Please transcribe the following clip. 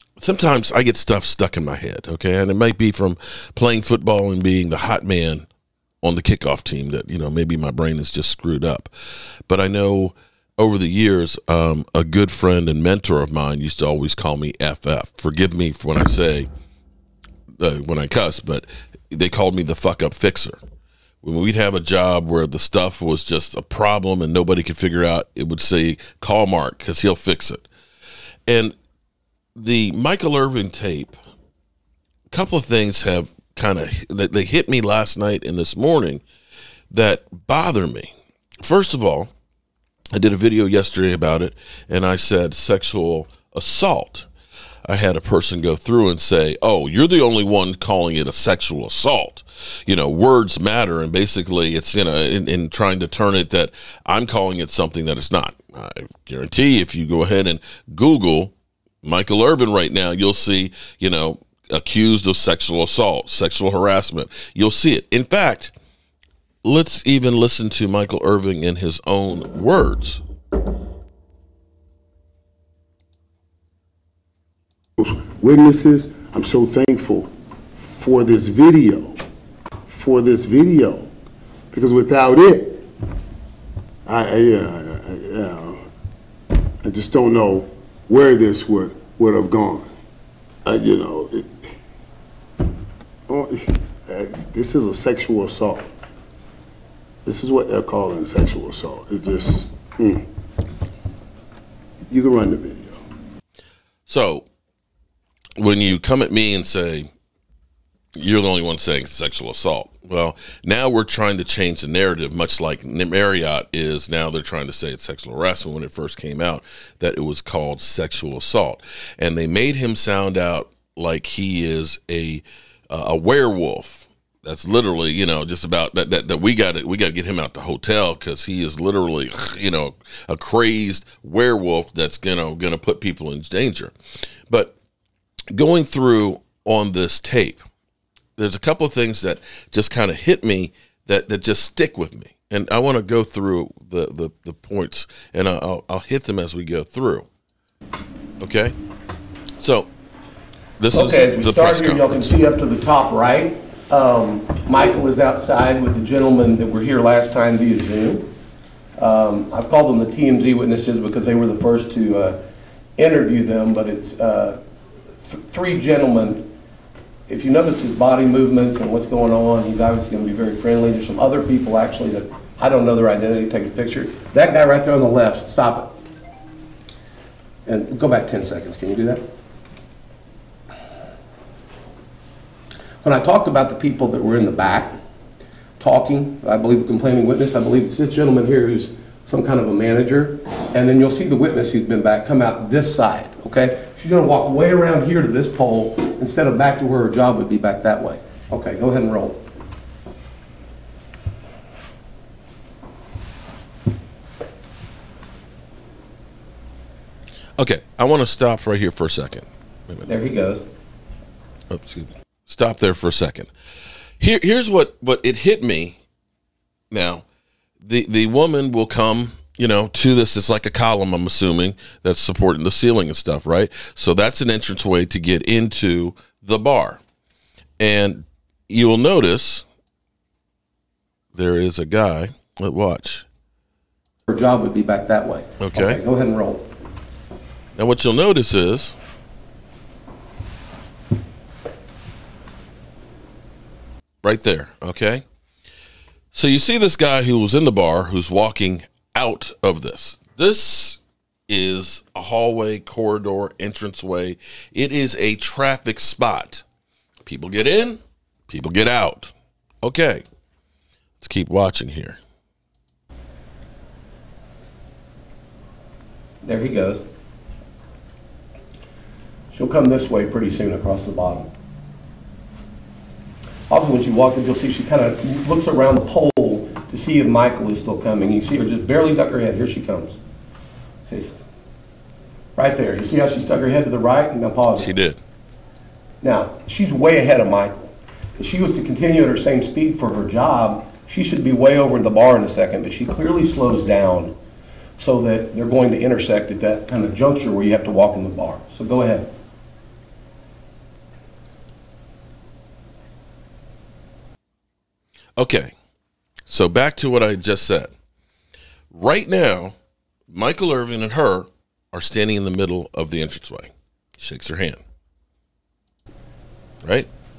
sometimes I get stuff stuck in my head, okay, and it might be from playing football and being the hot man on the kickoff team that you know maybe my brain is just screwed up, but I know over the years, um, a good friend and mentor of mine used to always call me FF. Forgive me for when I say uh, when I cuss, but they called me the fuck up fixer. When we'd have a job where the stuff was just a problem and nobody could figure out, it would say call Mark because he'll fix it. And the Michael Irvin tape, a couple of things have kind of they hit me last night and this morning that bother me. First of all, I did a video yesterday about it, and I said sexual assault. I had a person go through and say, "Oh, you're the only one calling it a sexual assault." You know, words matter, and basically, it's you know, in, in trying to turn it that I'm calling it something that it's not. I guarantee, if you go ahead and Google Michael Irvin right now, you'll see, you know, accused of sexual assault, sexual harassment. You'll see it. In fact, let's even listen to Michael Irving in his own words. Witnesses. I'm so thankful for this video, for this video, because without it, I, I, I, I just don't know where this would would have gone. You know, it, oh, this is a sexual assault. This is what they're calling sexual assault. It just, mm. you can run the video. So when you come at me and say you're the only one saying sexual assault, well, now we're trying to change the narrative, much like Marriott is now. They're trying to say it's sexual harassment when it first came out that it was called sexual assault, and they made him sound out like he is a a werewolf. That's literally, you know, just about that. That, that we got to we got to get him out the hotel because he is literally, you know, a crazed werewolf that's gonna gonna put people in danger. But going through on this tape, there's a couple of things that just kind of hit me that that just stick with me, and I want to go through the the, the points, and I'll I'll hit them as we go through. Okay, so this okay, is as we the start here, y'all can see up to the top right. Um, Michael is outside with the gentlemen that were here last time via Zoom. Um, I've called them the TMZ witnesses because they were the first to uh, interview them, but it's uh, three gentlemen. If you notice his body movements and what's going on, he's obviously going to be very friendly. There's some other people actually that I don't know their identity. Take a picture. That guy right there on the left, stop it. And go back 10 seconds. Can you do that? When I talked about the people that were in the back talking, I believe a complaining witness, I believe it's this gentleman here who's some kind of a manager, and then you'll see the witness who's been back come out this side, okay? She's gonna walk way around here to this pole instead of back to where her job would be back that way. Okay, go ahead and roll. Okay, I want to stop right here for a second. Wait a minute. There he goes. Oh, excuse me. Stop there for a second. Here, here's what what it hit me. Now, the the woman will come, you know, to this. It's like a column. I'm assuming that's supporting the ceiling and stuff, right? So that's an entrance way to get into the bar, and you will notice there is a guy. Let watch. Her job would be back that way. Okay. Go ahead and roll. Now, what you'll notice is right there, okay? So you see this guy who was in the bar who's walking out of this. This is a hallway, corridor, entranceway. It is a traffic spot. People get in, people get out. Okay. Let's keep watching here. There he goes. She'll come this way pretty soon across the bottom. Also, when she walks in, you'll see she kind of looks around the pole to see if Michael is still coming. You see her just barely duck her head. Here she comes. See, Right there. You see how she stuck her head to the right? Now pause. She did. Now, she's way ahead of Michael. If she was to continue at her same speed for her job, she should be way over the bar in a second, but she clearly slows down so that they're going to intersect at that kind of juncture where you have to walk in the bar. So go ahead. Okay. So back to what I just said. Right now, Michael Irvin and her are standing in the middle of the entranceway. Shakes her hand. Right?